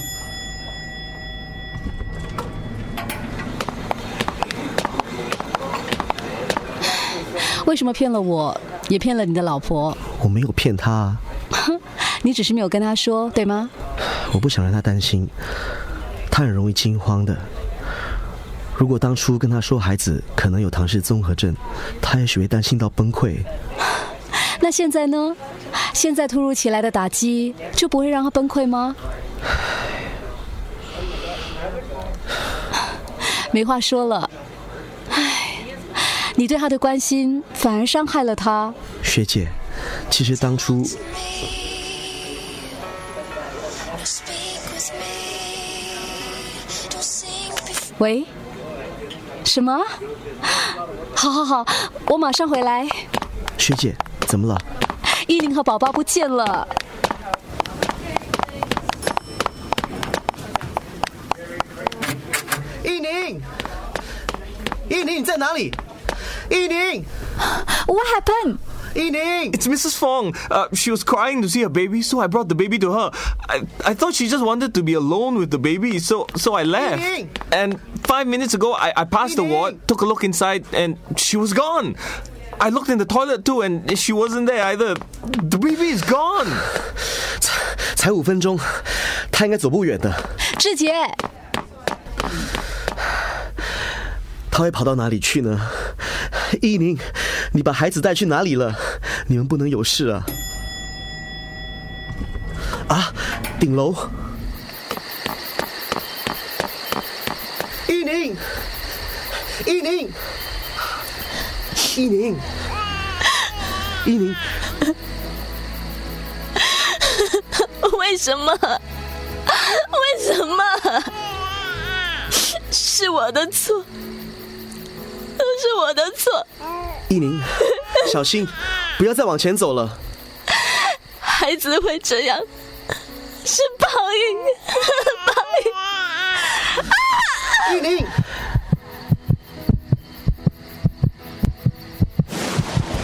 为什么骗了我，也骗了你的老婆？我没有骗他。你只是没有跟他说，对吗？我不想让他担心，他很容易惊慌的。如果当初跟他说孩子可能有唐氏综合症，他也许会担心到崩溃。那现在呢？现在突如其来的打击就不会让他崩溃吗？没话说了。唉，你对他的关心反而伤害了他。学姐，其实当初。喂？什么？好好好，我马上回来。学姐，怎么了？依琳和宝宝不见了。依宁，依宁你在哪里？依宁，What happened？Yining! It's Mrs. Fong. Uh, she was crying to see her baby, so I brought the baby to her. I, I thought she just wanted to be alone with the baby, so so I left. And five minutes ago, I, I passed the ward, took a look inside, and she was gone. I looked in the toilet too, and she wasn't there either. The baby is gone. 才才五分钟，他应该走不远的。志杰，他会跑到哪里去呢？依宁，你把孩子带去哪里了？你们不能有事啊！啊，顶楼。宁，依宁，依宁，依宁，为什么？为什么？是我的错。都是我的错，依宁，小心，不要再往前走了。孩子会这样，是报应，